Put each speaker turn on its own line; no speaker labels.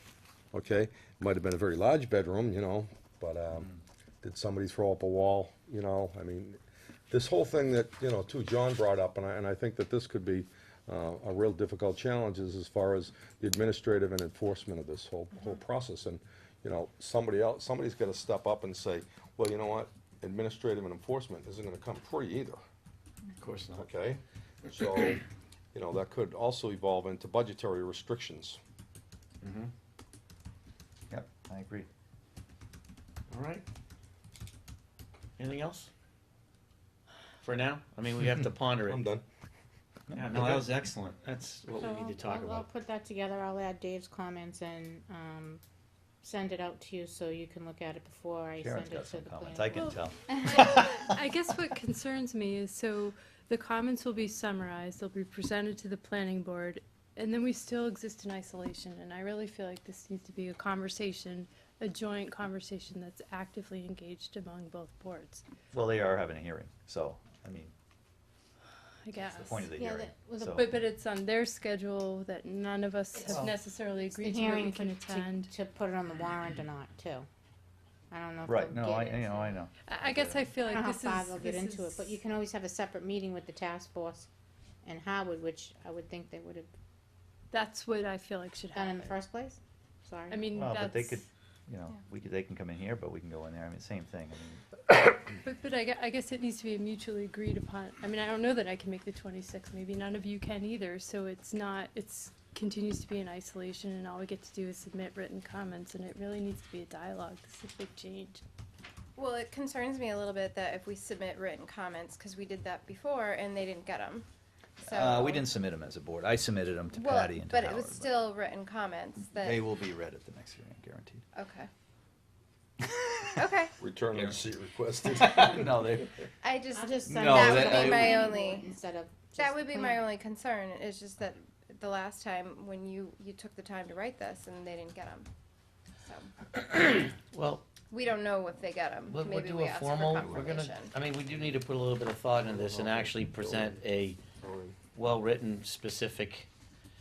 okay? Might have been a very large bedroom, you know, but, um, did somebody throw up a wall, you know, I mean, this whole thing that, you know, too, John brought up, and I, and I think that this could be, uh, a real difficult challenge is as far as the administrative and enforcement of this whole, whole process, and, you know, somebody else, somebody's gotta step up and say, well, you know what, administrative and enforcement isn't gonna come free either.
Of course not.
Okay, so, you know, that could also evolve into budgetary restrictions.
Yep, I agree.
All right. Anything else? For now? I mean, we have to ponder it.
I'm done.
Yeah, no, that was excellent. That's what
So
we need to
I'll-
talk
I'll- I'll
about.
put that together, I'll add Dave's comments and, um, send it out to you so you can look at it before I
Karen's
send it
got
to
some
the
comments, I
planning.
can
Well,
tell.
I guess what concerns me is, so the comments will be summarized, they'll be presented to the planning board, and then we still exist in isolation, and I really feel like this needs to be a conversation, a joint conversation that's actively engaged among both boards,
Well, they are having a hearing, so, I mean,
I guess.
that's the point of the
Yeah,
hearing.
that was a
So,
But, but it's on their schedule that none of us
Well,
have necessarily
It's the
agreed to where we
hearing
can
to, to,
attend.
to put it on the warrant or not, too. I don't know if
Right,
they'll
no,
get
I,
it,
you know,
so-
I know.
I, I guess I feel
I don't
like
know how
this is,
far they'll get
this
into it,
is-
but you can always have a separate meeting with the task force and Howard, which I would think they would have
that's what I feel like should
done in the
happen.
first place, sorry.
I mean,
Well,
that's.
but they could, you know,
yeah.
we could, they can come in here, but we can go in there, I mean, same thing, I mean,
But, but I, gue- I guess it needs to be mutually agreed upon. I mean, I don't know that I can make the twenty-sixth, maybe none of you can either, so it's not, it's, continues to be in isolation, and all we get to do is submit written comments, and it really needs to be a dialogue. This is a big change.
Well, it concerns me a little bit that if we submit written comments, because we did that before and they didn't get them. So,
Uh, we didn't submit them as a board, I submitted them to
well,
Patty and to
but
Howard.
it was still written comments that.
They will be read at the next hearing, guaranteed.
Okay. okay.
Return
Yeah.
and seat requested.
No, they,
I just,
I'll just send
No,
it
that-
to
that
the
would-
planning board
only-
Instead of.
that
just
would be
the
my
planning.
only concern. It's just that the last time when you you took the time to write this and they didn't get them, so
Well,
we don't know if they get them.
we'll, we'll
Maybe
do
we
a
ask
formal,
for
we're gonna,
confirmation.
I mean, we do need to put a little bit of thought into this and actually present a well-written, specific.